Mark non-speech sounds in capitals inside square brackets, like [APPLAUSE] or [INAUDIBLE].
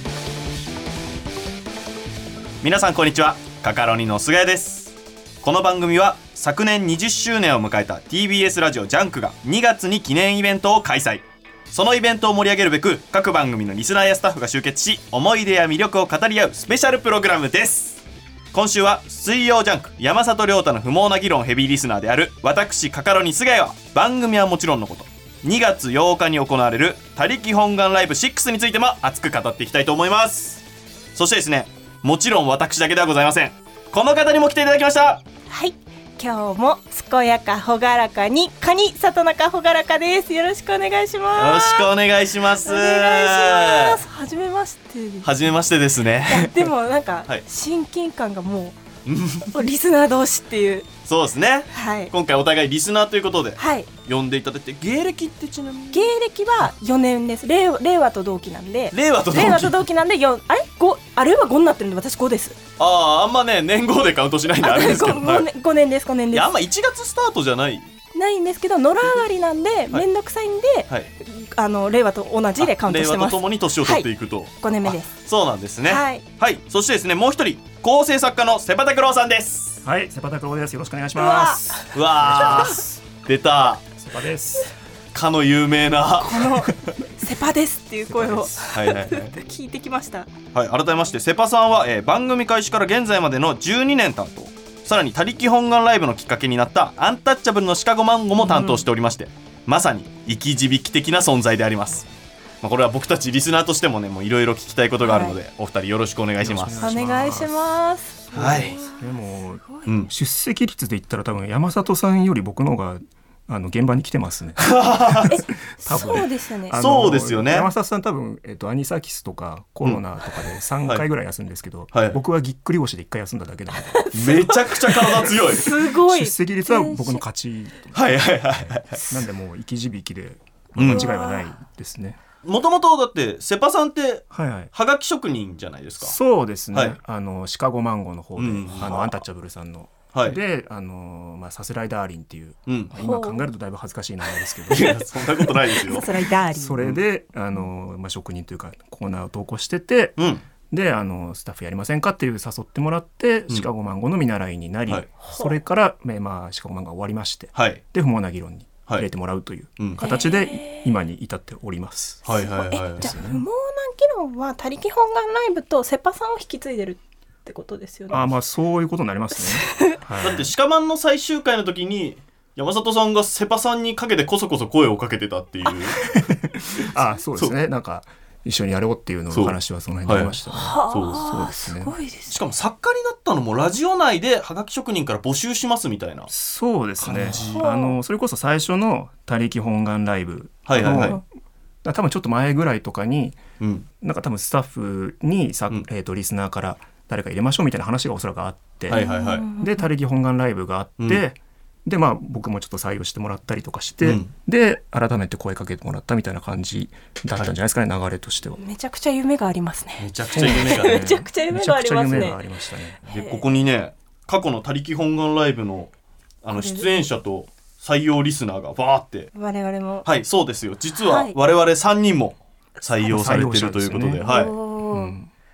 皆さんこんにちはカカロニの菅谷ですこの番組は昨年20周年を迎えた TBS ラジオジャンクが2月に記念イベントを開催そのイベントを盛り上げるべく各番組のリスナーやスタッフが集結し思い出や魅力を語り合うスペシャルプログラムです今週は水曜ジャンク山里亮太の不毛な議論ヘビーリスナーである私カカロニ菅谷は番組はもちろんのこと2月8日に行われる「他力本願ライブ6」についても熱く語っていきたいと思いますそしてですねもちろん私だけではございませんこの方にも来ていただきましたはい、今日も健やかほがらかにカニ里中ほがらかです。よろしくお願いしよろましす。くお願いしますお願いします。はじめましてです。はじめましてですねでもなんか、はい親近感がもう [LAUGHS] リスナー同士っていうそうですねはい今回お互いリスナーということではい呼んでいただいて芸歴ってちなみに芸歴は4年です令和令和と同期なんで令和と同期令和と同期なんで4あれ5あれは5になってるんで私5ですあああんまね年号でカウントしないんであれですけど、 5, はい、年5年です5年いでやあんます1月スタートじゃないないんですけど野良上がりなんで面倒くさいんで、はいあの令和と同じでカウントして令和まとすともに年を取っていくと、 5年目ですそうなんですねはい、そしてですねもう一人構成作家のセパタクローさんですはい、セパタクロです。よろしくお願いします。うわ [LAUGHS] ー出たセパです。かの有名なはこの「セパです」っていう声をずいはいはっいと聞いてきましたはい、改めましてセパさんは、えー番組開始から現在までの12年担当さらに「他力本願ライブ」のきっかけになった「アンタッチャブルのシカゴマンゴ」も担当しておりまして、まさに生き字引的な存在であります、まあ、これは僕たちリスナーとしてもねもういろいろ聞きたいことがあるので、お二人よろしくお願いしまおすよろしく願いしますはい、でも、うん、出席率で言ったら、多分山里さんより僕の方が。あの現場に来てますね。え多分ねそうですよねあのそうですよね山里さん多分、えっと、アニサキスとか、コロナとかで三回ぐらい休んですけど。はい僕はぎっくり腰で一回休んだだけなんで。めちゃくちゃ体強いすごい出席率は僕の勝ち。はいはいはいなんでもう生き字引きで、間違いはないですね。もともとだってセパさんってはいはい。はがき職人じゃないですかそうですね、はいあのシカゴマンゴーの方で、うんあのアンタッチャブルさんの、はいであの、まあ、さすらいダーリンっていう、うんまあ今考えるとだいぶ恥ずかしい名前ですけい [LAUGHS] やどそんなことないですよさすらいダーリンそれであの、まあ、職人というかコーナーを投稿してて、うんであのスタッフやりませんかっていう誘ってもらって、シカゴマンゴーの見習いになり、はいそれから、えまあ、シカゴマンゴーが終わりましてはいで不毛な議論に入れてもらうというはいうん形で今に至っております。はいはいえはいじゃあ不毛な議論は「他力本願ライブ」と「セパさん」を引き継いでるってことですよねあまあそういうことになります [LAUGHS] ね。はいだって鹿マンの最終回の時に山里さんがセパさんにかけてこそこそ声をかけてたっていうあそうですそねなんか一緒にやろうっていうのそうの話はその辺にありましたね、ははあそあうすですねごいですしかも作家になったのもラジオ内でハガキ職人から募集しますみたいなそうですね感じあのそれこそ最初の「他力本願ライブの」はいはいはいだ多分ちょっと前ぐらいとかにうんなんか多分スタッフにさ、うんえー、とリスナーから誰か入れましょうみたいな話がおそらくあって、はいはいはいで「他力本願ライブ」があって、うんでまあ僕もちょっと採用してもらったりとかして、うんで改めて声かけてもらったみたいな感じだったんじゃないですかね、流れとしては。めちゃくちゃ夢がありますねめちゃくちゃ夢がねめちゃくちゃ夢がありますねめちゃくちゃ夢がありましたね。 [LAUGHS] でここにね過去の「他力本願ライブの」あのこれ出演者と採用リスナーがバーって我々もはいそうですよ実ははい我々3人も採用されてるということで,、採用者ですよねはいおうーん